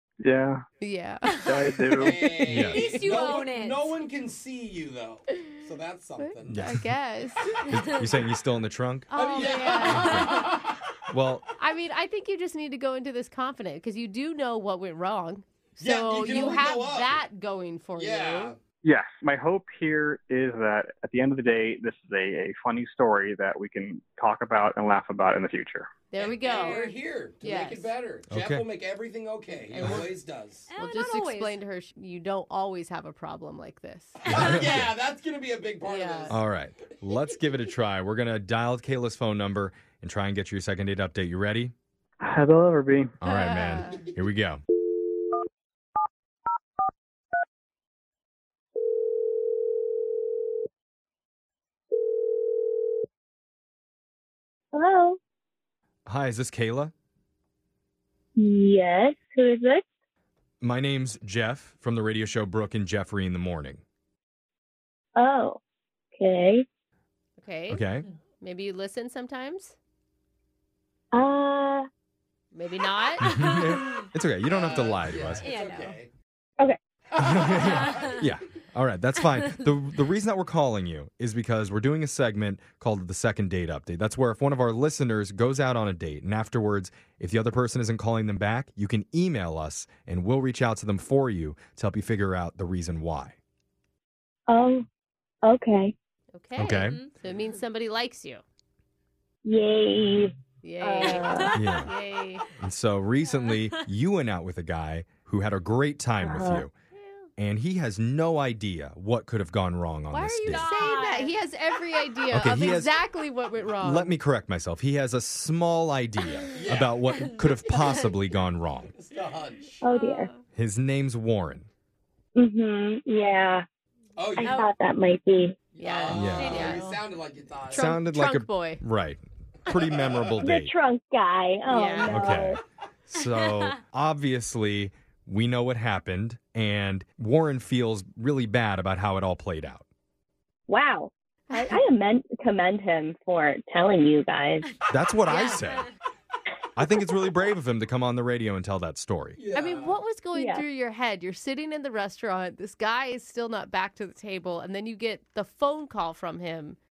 yeah, Yeah. I do. Hey. Yeah. At least you no, own it. No one can see you though, so that's something. Yeah. I guess. You're saying he's still in the trunk? Oh man. Yeah. Well, I mean, I think you just need to go into this confident because you do know what went wrong. Yeah, So you can you, only have go up. that going for yeah. you. Yes, my hope here is that at the end of the day, this is a, a funny story that we can talk about and laugh about in the future. There we And go. We're here to Yes. make it better. Jeff Okay. will make everything okay. He And we'll- always does. Eh, Well, not just always. explain to her sh- you don't always have a problem like this. yeah, that's gonna be a big part Yeah. of this. all right. Let's give it a try. We're going to dial Kayla's phone number and try and get your second date update. You ready? They'll ever be. All right, man. Here we go. Hello. Hi, is this Kayla? Yes. Who is this? My name's Jeff from the radio show Brooke and Jeffrey in the Morning. Oh. Okay. Okay. Okay. Maybe you listen sometimes. Uh. Maybe not. it's okay. You don't have to lie Uh, to yeah, us. it's Yeah, no. okay. Okay. yeah. All right, that's fine. The the reason that we're calling you is because we're doing a segment called the second date update. That's where if one of our listeners goes out on a date and afterwards, if the other person isn't calling them back, you can email us and we'll reach out to them for you to help you figure out the reason why. Oh. Okay. okay. Okay. So it means somebody likes you. Yay. Yay. Uh, Yeah. Yay. And so recently, you went out with a guy who had a great time with Uh-huh. you, and he has no idea what could have gone wrong on Why are this you date. saying that? He has every idea Okay, of he has- exactly what went wrong. Let me correct myself. He has a small idea about what could have possibly gone wrong. Just a hunch. Oh dear. His name's Warren. Mhm. Yeah. Oh, I you, Oh. thought that might be Yeah. Oh, Yeah. you sounded like you thought. Trunk, Sounded like trunk a- boy. Right. Pretty memorable the date. trunk guy. Oh Yeah. no. Okay. So obviously, we know what happened, and Warren feels really bad about how it all played out. Wow. I, I amend, commend him for telling you guys. That's what I Yeah. say. I think it's really brave of him to come on the radio and tell that story. Yeah. I mean, what was going Yeah. through your head? You're sitting in the restaurant. This guy is still not back to the table, and then you get the phone call from him.